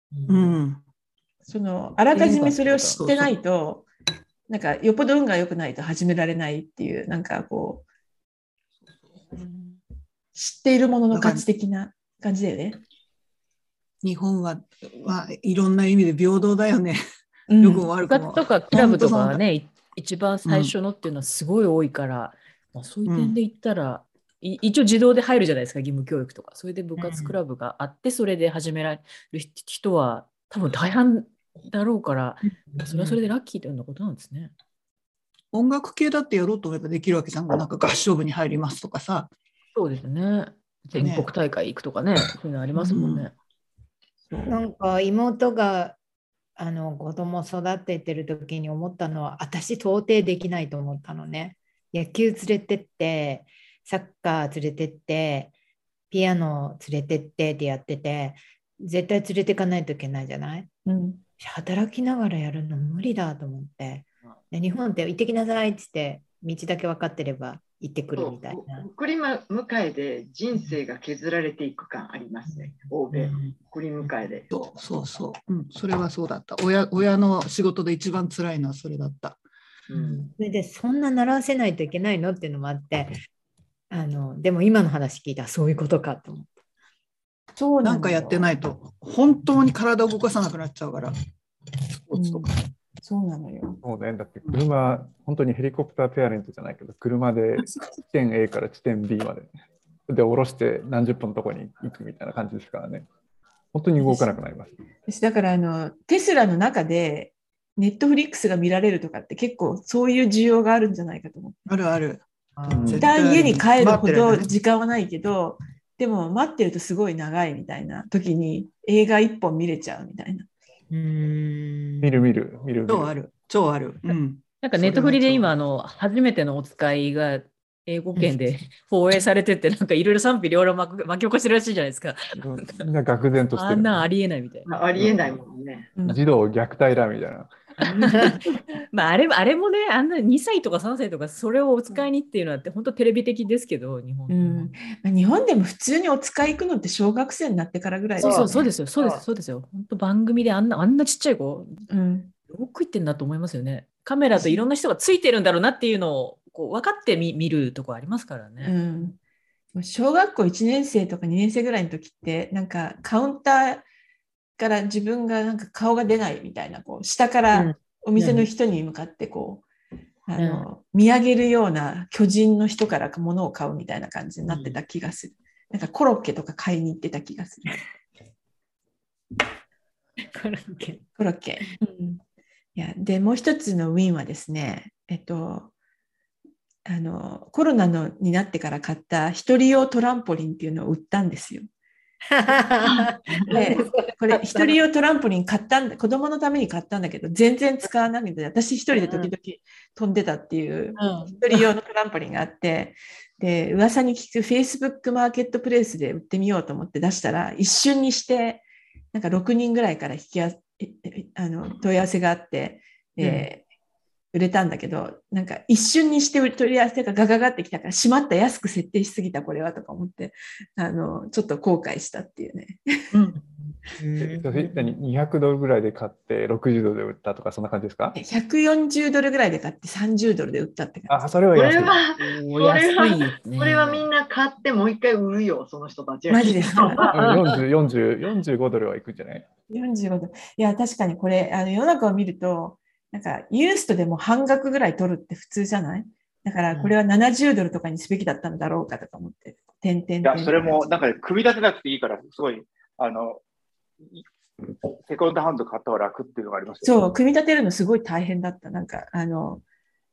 うん、そのあらかじめそれを知ってないと、なんかよっぽど運が良くないと始められないっていう、なんかこう、知っているものの価値的な感じだよね。日本は、まあ、いろんな意味で平等だよね。うん、よく悪くも。とかクラブとかはね、一番最初のっていうのはすごい多いから、うん、まあ、そういう点で言ったら、一応自動で入るじゃないですか義務教育とかそれで部活クラブがあって、それで始められる人は多分大半だろうから、それはそれでラッキーというようなことなんですね。音楽系だってやろうと思えばできるわけじゃん。なんか合唱部に入りますとかさ。そうですね。全国大会行くとかね、ねそういうのありますもんね。うん、なんか妹があの子供育ててる時に思ったのは私到底できないと思ったのね。野球連れてってサッカー連れてって、ピアノ連れてってってやってて、絶対連れていかないといけないじゃない、うん、働きながらやるの無理だと思って。で日本って行ってきなさいって言って、道だけ分かってれば行ってくるみたいな。送り迎えで人生が削られていく感ありますね、欧米、送り迎えで。そうそうそう、うん、それはそうだった。親。親の仕事で一番辛いのはそれだった。うん、それでそんな習わせないといけないの？っていうのもあってあのでも今の話聞いたらそういうことかと思って。そうなんかやってないと本当に体を動かさなくなっちゃうから。スポーツとか。そうなのよ。そうね、だって車、本当にヘリコプターペアレントじゃないけど、車で地点 A から地点 B まで、で降ろして何十分のとこに行くみたいな感じですからね。本当に動かなくなります。私だからあのテスラの中でネットフリックスが見られるとかって結構そういう需要があるんじゃないかと思って。あるある。一旦家に帰るほど時間はないけど、でも待ってるとすごい長いみたいな時に映画一本見れちゃうみたいな。うん見る見る見る超ある超ある。うん、なんかネットフリで今あの初めてのお使いが英語圏で放映されてて、なんかいろいろ賛否両論巻き巻き起こしてるらしいじゃないですか。みんな愕然としてる。あんなんありえないみたいな。まあありえないもんね。うん児童虐待だみたいな。まああれあれもね、あんな2歳とか3歳とかそれをお使いにっていうのはって本当テレビ的ですけど、日本でもうんまあ日本でも普通にお使い行くのって小学生になってからぐらいそうそうそうでですよ、そうです、そうですよ。本当番組であんなあんなちっちゃい子。うんよく言ってんだと思いますよね。カメラといろんな人がついてるんだろうなっていうのをこう分かってみ見るとこありますからうね。ん小学校1年生とか2年生ぐらいの時ってなんかカウンターから自分がなんか顔が出ないみたいなこう下かうんらお店の人に向かってこう、あの見上げるような巨人の人から物を買うみたいな感じになってた気がする。なんかコロッケとか買いに行ってた気がする。コロッケコロッケ。うんいやでもう一つのウィンはですね、えっと、あのコロナのになってから買った一人用トランポリンっていうのを売ったんですよ。で これ一人用トランポリン買ったんだ子供のために買ったんだけど全然使わなくて私一人で時々飛んでたっていううん。一人用のトランポリンがあってで噂に聞く Facebook マーケットプレイスで売ってみようと思って出したら一瞬にしてなんか6人ぐらいから引きあええあの問い合わせがあってで、売れたんだけどなんか一瞬にして問い合わせがガガガってきたからしまった安く設定しすぎたこれはとか思ってあのちょっと後悔したっていうね。えそれ何？200ドルぐらいで買って60ドルで売ったとかそんな感じですか？140ドルぐらいで買って30ドルで売ったって感じ。あ、それはこ安い。れは、おこれは。これはみんな買ってもう一回売るよ、その人たちは。マジですか？うん40、40、45ドルはいくんじゃない？45ドル。いや、確かにこれ、あの世の中を見ると、なんかユーストでも半額ぐらい取るって普通じゃない？だからこれは70ドルとかにすべきだったんだろうかとか思って、点々点いや、それも、なんかね、組み立てなくていいから、すごい、あの、セコンドハンド買った方が楽っていうのがありますよそう、組み立てるのすごい大変だった。なんか、あの、